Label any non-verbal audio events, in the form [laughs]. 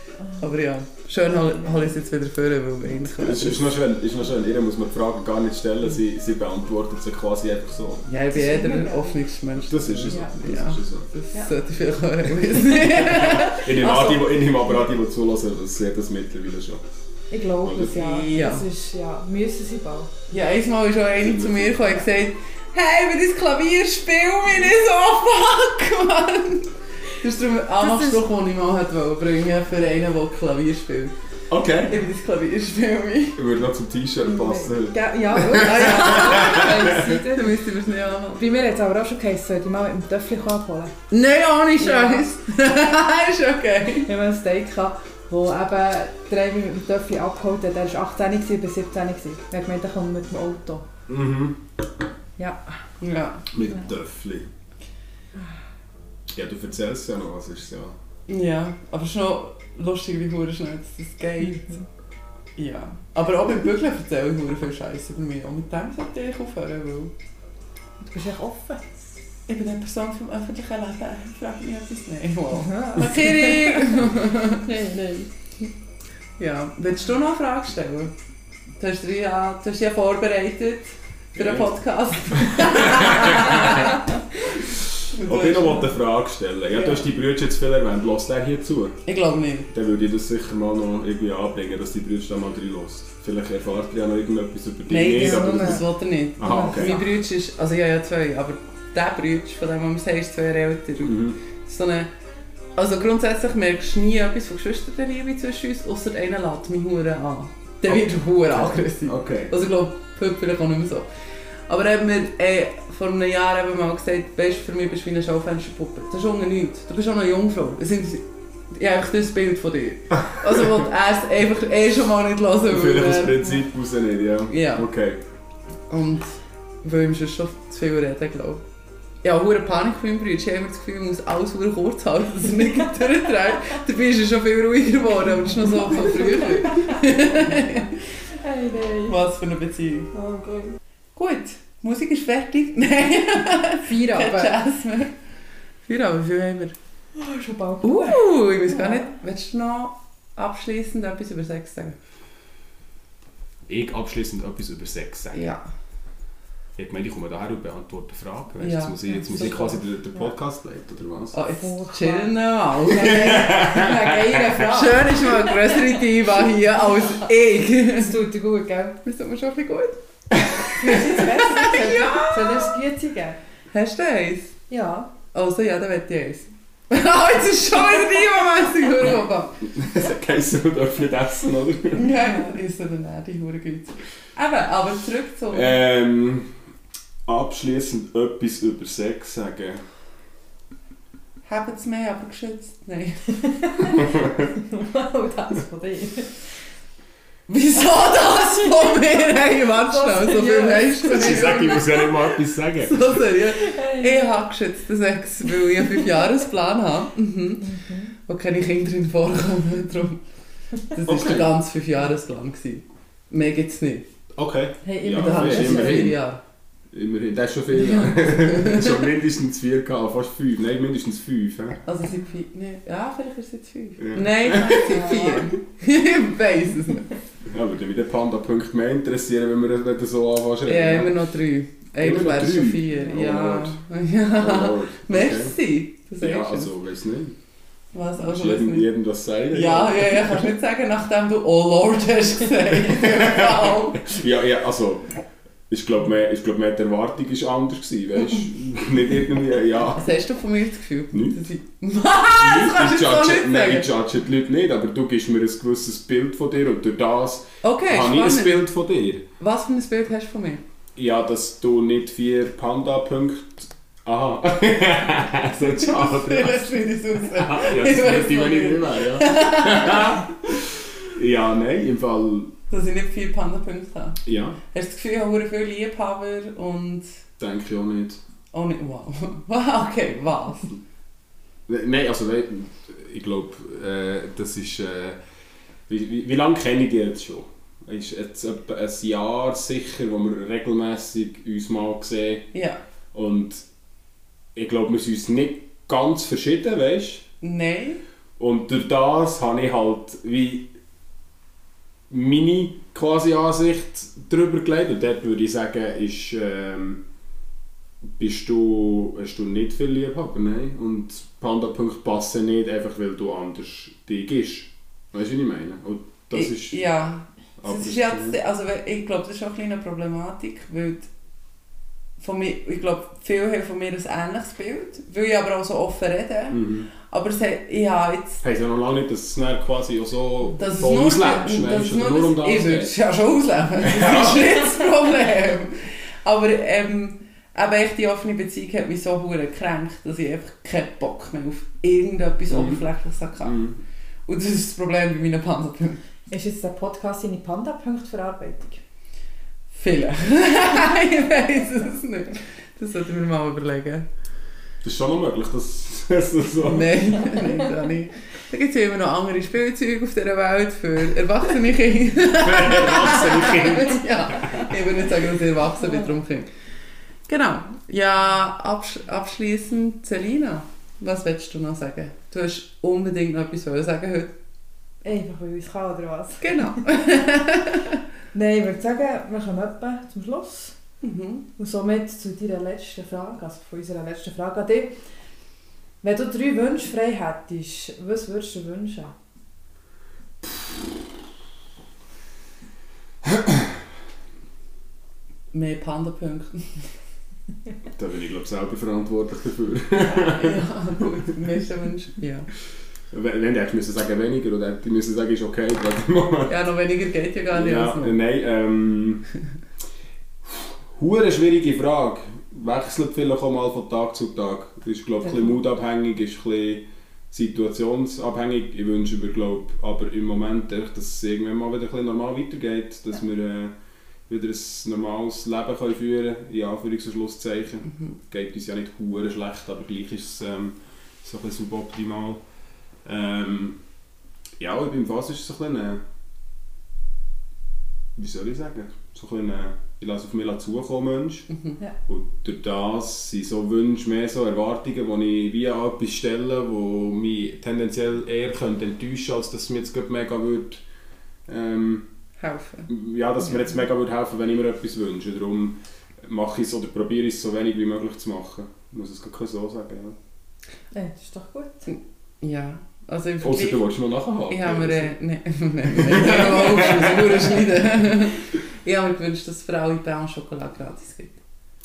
Aber ja, schön hol, hol ich es jetzt wieder vor, weil wir ihn Es ist noch schön, ist noch schön. ihr muss man die Fragen gar nicht stellen, sie, sie beantwortet sie quasi einfach so. Ja, ich bin jeder ein offenes Mensch. Das ist es. Ja. Das ist es. so. Das Ja. sollte ich vielleicht [laughs] auch wissen. Ich nehme Also- an, die- ich nehme aber an, die, die zuhören, das sehen das mittlerweile schon. Ich glaube es, ja. Ja. Das ist, ja, müssen sie bald. Ja, einmal ist auch einer zu mir gekommen und gesagt, hey, wenn dein Klavier spiel mich nicht so, fuck, Dus Mann. Das ist darum ein Anmachspruch, den ich mal hätte wollen bringen für einen, der Klavier spielt. Okay. Eben dein Klavier spiel mich. [laughs] Ich würde noch zum Mhm. T-Shirt passen. Ja, ja, gut. Ah, ja. [laughs] Wenn sie- Dann müsste ich es nicht anmachen. Bei mir hat es aber auch schon geheißen, sollte ich mal mit dem Töffel abholen. Nein, ohne Ja. [laughs] Scheiß. ist okay. Ich hatte einen Steak, gehabt, wo eben drei mit dem Töffel abgeholt hat. Er war 18 gewesen, bis 17. gewesen. Er hat gemeint, er kommt mit dem Auto. Mhm. Ja. Ja. Mit Töffli. Ja, du erzählst ja noch, was ist ja. Ja, aber schon lustig, wie hure schnell dass das geht. Ja. Aber auch beim Bügeln erzähle ich hure viel Scheiße über mich. Und mit dem sollte ich aufhören, weil... Du bist echt offen. Ich bin eine Person vom öffentlichen Leben. Ich frage mich etwas nicht. [laughs] Ja. [laughs] nein, nein. Ja, willst du noch eine Frage stellen? Du hast dich ja, du hast dich ja vorbereitet für einen Ja. Podcast. [laughs] Ob ich noch eine Frage stellen ja, Du hast die Brüder jetzt viel erwähnt. Lass der hier zu. Ich glaube nicht. Dann würde ich das sicher mal noch irgendwie anbringen, dass die Brüder da mal drin lässt. Vielleicht erfahrt ihr ja noch irgendetwas über dich. Nein, nicht, das, aber das, das- will er nicht. Aha, okay. Mein Bruder ist, also ich habe ja zwei, aber der Bruder, von dem man sagt, ist zwei Jahre älter. Mhm. So eine, also grundsätzlich merkst du nie etwas von Geschwisterliebe zwischen uns, außer einer lädt mich Hure an. Der wird Hure aggressiv. Okay. Also ich glaube, heute vielleicht auch nicht mehr so. Aber er hat mir äh, vor einem Jahr eben mal gesagt, weißt, für mich bist du wie eine Schaufensterpuppe. Das ist unter nichts. Du bist auch eine Jungfrau. Es sind, ich habe einfach das Bild von dir. Also wollte er es einfach eh schon mal nicht hören. weil [laughs] Vielleicht das er- Prinzip rausnehmen, ja. Ja. Okay. Und weil ihm sonst schon zu viel reden, glaube ich. Ja, hohe Panik bei meinem Bruder. Ich habe immer das Gefühl, ich muss alles sehr kurz halten, dass er nicht durchdreht. [laughs] Dabei ist er schon viel ruhiger geworden, aber das ist noch so von früher. Hey, nein. Was für eine Beziehung. Oh Gott. Gut, die Musik ist fertig. [laughs] Nein, Vier aber. Jazz mehr. Vier aber, wie viel haben wir? Oh, schon bald. Uh, ich weiß gar nicht. Willst du noch abschließend etwas über Sex sagen? Ich abschließend etwas über Sex sagen. Ja. Ich meine, ich komme daher und beantworte Fragen. Weißt, Ja. jetzt muss ich, jetzt muss ich quasi den, den Podcast leiten, [laughs] oder was? Oh, jetzt Furchtbar. chillen wir mal. Wegen [laughs] einer Frage. Schön ist mal eine größere Diva hier als ich. Das tut dir gut, gell? Das tut mir schon ein bisschen gut. Fühlst du dich besser? ja! Soll dir das Güte geben? Hast du eins? Ja. [laughs] Also ja, dann möchte ich eins. [laughs] Ah, jetzt ist schon wieder die, die mässig Europa. Das hat geheißen, man darf nicht essen, oder? Ja, ist ja dann auch die Hure Eben, aber zurück zu... Ähm, abschließend etwas über Sex sagen. Haben sie mich aber geschützt? Nein. [laughs] Wow, Oh, das von dir. Wieso das von mir? Hey, warte schnell, so viel weißt du Ich sage, nicht. ich muss ja nicht mal etwas sagen. So seriös. Ich habe geschützten Sex, weil ich einen Fünfjahresplan habe, mhm. wo keine Kinder drin vorkommen. [laughs] Darum. Das war Okay. der ganze Fünfjahresplan. gewesen. Mehr gibt es nicht. Okay. Hey, Ja, immer Da ja, habe das ich ist schon immerhin. vier Jahre. Immerhin, das ist schon viel. [laughs] schon mindestens vier gehabt, fast fünf. Nein, mindestens fünf. hä? Also seit vier. Nee. Ja, vielleicht ist es seit fünf. Ja. Nein, seit [laughs] vier. ich weiß es nicht. Ja, würde mich der Panda-Punkt mehr interessieren, wenn wir das nicht so anfangen. Ja, immer noch drei. Eigentlich noch wäre es schon drei? vier. Oh ja. Lord. [laughs] [laughs] ja. Okay. Merci. Das sagst Ja, du. also, weiß nicht. Was auch Kannst schon jedem, Also, nicht. jedem das sagen? Ja, ja, ja, kannst nicht sagen, nachdem du Oh Lord hast gesagt. Wow. [laughs] Ja, ja, also, ich glaube, mehr, ich glaub, mehr die Erwartung war anders, gewesen, weißt [laughs] du? Nicht irgendwie, ja. Was hast du von mir das Gefühl? Nichts. Dass ich... [laughs] das kannst ich du jetzt judge, auch nein, ich nicht sagen. judge die Leute nicht, aber du gibst mir ein gewisses Bild von dir und durch das Okay, habe ich ein spannend. Bild von dir. Was für ein Bild hast du von mir? Ja, dass du nicht vier Panda-Punkte Aha. [laughs] so ein Schade. ja. [laughs] Das finde ich raus. Ah, ja, das Ich weiß hätte ich, wenn ich noch nicht mehr ja. [laughs] ja, nein, im Fall, Dass ich nicht viele Pandapunkte habe. ja, Hast du das Gefühl, ich habe viele Liebhaber und... denke ich auch nicht. Oh nicht, wow. [laughs] Wow, okay, was? Ne- Nein, also nein, ich glaube, äh, das ist, äh, wie, wie, wie lange kenne ich die jetzt schon? Es ist jetzt etwa ein Jahr sicher, wo wir regelmäßig uns mal sehen. Ja. Und ich glaube, wir sind uns nicht ganz verschieden, weißt Nein. Und durch das habe ich halt wie meine quasi Ansicht darüber gelegt. Und dort würde ich sagen, ist, ähm, bist du, hast du nicht viel Liebhaber, nein. Und Panda-Punkte passen nicht, einfach weil du anders dich gibst. Weißt du, wie ich meine? Und das Ich- ist... Ja. aber Das ist ja, das- also weil ich glaube, das ist auch ein bisschen eine Problematik, weil die- von mir, ich glaube, viele haben von mir ein ähnliches Bild, weil ich aber auch so offen rede. Mhm. Aber es hat, ich habe jetzt, Heißt ja noch lange nicht, dass es dann quasi auch so dass es voll nur, dass auslebst, weißt es du, oder nur um das, ich würde das es ja schon [laughs] ausleben, das ist nicht das Problem. Aber ähm, eben echt die offene Beziehung hat mich so hure gekränkt, dass ich einfach keinen Bock mehr auf irgendetwas Mhm. Oberflächliches hatte. Mhm. Und das ist das Problem bei meinen Panzerpunkten. [laughs] Ist jetzt der Podcast in die Panda-Punktverarbeitung? [laughs] Vielleicht. ich weiß es nicht. Das sollten wir mal überlegen. Das ist schon noch möglich, dass [laughs] dass es so... Nein, [laughs] nein, da nicht. Da gibt es ja immer noch andere Spielzeuge auf dieser Welt für erwachsene [laughs] Kinder. [laughs] Erwachsene Kinder. ja, ich würde nicht sagen, dass ich erwachsen bin, darum Kind. Genau. Ja, absch abschließend, Selina, was willst du noch sagen? Du hast unbedingt noch etwas wollen sagen heute. Einfach weil ich es kann, oder was? [laughs] Genau. Nein, ich würde sagen, wir kommen etwa zum Schluss. Mhm. Und somit zu deiner letzten Frage, also von unserer letzten Frage an dich. Wenn du drei Wünsche frei hättest, was würdest du wünschen? Mehr Panda-Punkte. [laughs] Da bin ich glaube selber verantwortlich dafür. [laughs] ja, gut. Mehr Wünsche. Ja. Wenn wenn, hättest du müssen sagen weniger oder hättest du müssen sagen, ist okay, warte mal. ja, noch weniger geht ja gar nicht. als noch. nein, ähm... Hure schwierige Frage. Wechselt vielleicht auch mal von Tag zu Tag. Das ist glaube ich ein bisschen mutabhängig, ist ein bisschen situationsabhängig. Ich wünsche mir glaube aber im Moment echt, dass es irgendwann mal wieder ein bisschen normal weitergeht, dass wir äh, wieder ein normales Leben können führen können, in Anführungs- und Schlusszeichen. Mhm. geht uns ja nicht hure schlecht, aber gleich ist es ähm, so ein bisschen suboptimal. Ähm, ja, und beim Fass ist es so ein bisschen, äh, wie soll ich sagen, so ein bisschen, äh, ich lasse auf mich zukommen, Mensch. Mhm. Ja. Und durch das sind so Wünsche, mehr so Erwartungen, die ich wie an etwas stelle, wo mich tendenziell eher könnte enttäuschen als dass es mir jetzt gerade mega würde, ähm, Helfen. ja, dass mir jetzt mega würde helfen, wenn ich mir etwas wünsche. Darum mache ich es oder probiere ich es so wenig wie möglich zu machen. Ich muss es gar nicht so sagen. Ja. Nein, das ist doch gut. Ja. Also im Außer Vergleich- du willst noch nachhaken. Ich habe mir, [laughs] äh, nein, nein, nein, ich habe auch schon so gut [laughs] schneiden. Ich habe mir gewünscht, dass es für alle Braun Schokolade gratis gibt.